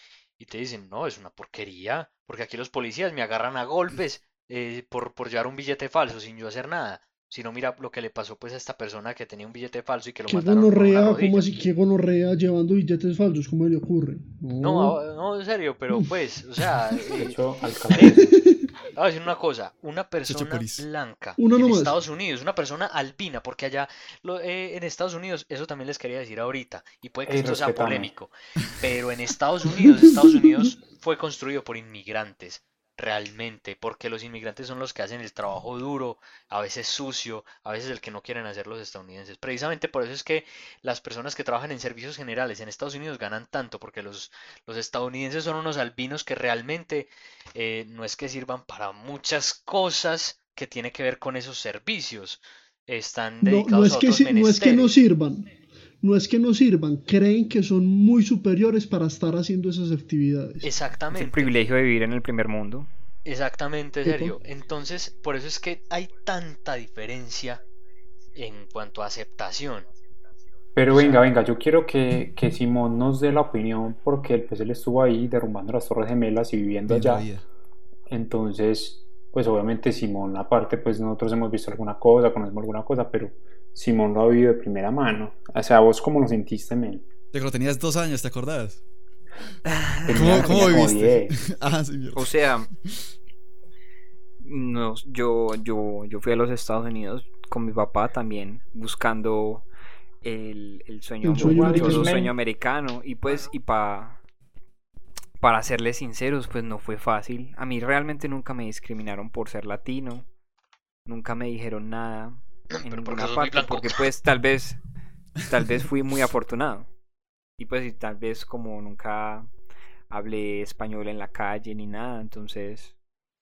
Y te dicen, no, es una porquería, porque aquí los policías me agarran a golpes eh, por, por llevar un billete falso sin yo hacer nada. Si no, mira lo que le pasó pues a esta persona que tenía un billete falso y que lo Qué una gonorrea. ¿cómo así que gonorrea llevando billetes falsos? ¿Cómo le ocurre? No, no, en serio, pero pues, o sea, De eh, hecho, Alcalá, Voy a decir una cosa, una persona blanca Una en nomás. Estados Unidos, una persona albina, porque allá lo- eh, en Estados Unidos, eso también les quería decir ahorita, y puede que Ey, esto sea polémico, pero en Estados Unidos, Estados Unidos fue construido por inmigrantes, realmente, porque los inmigrantes son los que hacen el trabajo duro, a veces sucio, a veces el que no quieren hacer los estadounidenses. Precisamente por eso es que las personas que trabajan en servicios generales en Estados Unidos ganan tanto, porque los, los estadounidenses son unos albinos que realmente eh, no es que sirvan para muchas cosas que tiene que ver con esos servicios. Están No, dedicados no es que, otros no es que no menesteres. sirvan. No es que no sirvan, creen que son muy superiores para estar haciendo esas actividades. Es Exactamente. el privilegio de vivir en el primer mundo. Exactamente. Sergio. Entonces, por eso es que hay tanta diferencia en cuanto a aceptación. Pero venga, venga, yo quiero que, que Simón nos dé la opinión porque pues él estuvo ahí derrumbando las Torres Gemelas y viviendo Viendo la allá. Entonces, pues obviamente Simón, aparte, pues nosotros hemos visto alguna cosa, conocemos alguna cosa, pero Simón lo ha vivido de primera mano. O sea, ¿vos cómo lo sentiste, men? Te lo tenías dos años, ¿te acordás? Tenía- ¿Cómo, cómo tenía como viviste? 10. ah, sí, mierda. O sea, no, yo, yo, yo fui a los Estados Unidos con mi papá también, buscando el, el sueño, El sueño americano, americano. sueño americano. Y pues, y pa, para serles sinceros, pues no fue fácil. A mí realmente nunca me discriminaron por ser latino. Nunca me dijeron nada Pero porque muy parte, blanco. porque pues tal vez, tal vez fui muy afortunado. Y pues y tal vez como nunca hablé español en la calle ni nada, entonces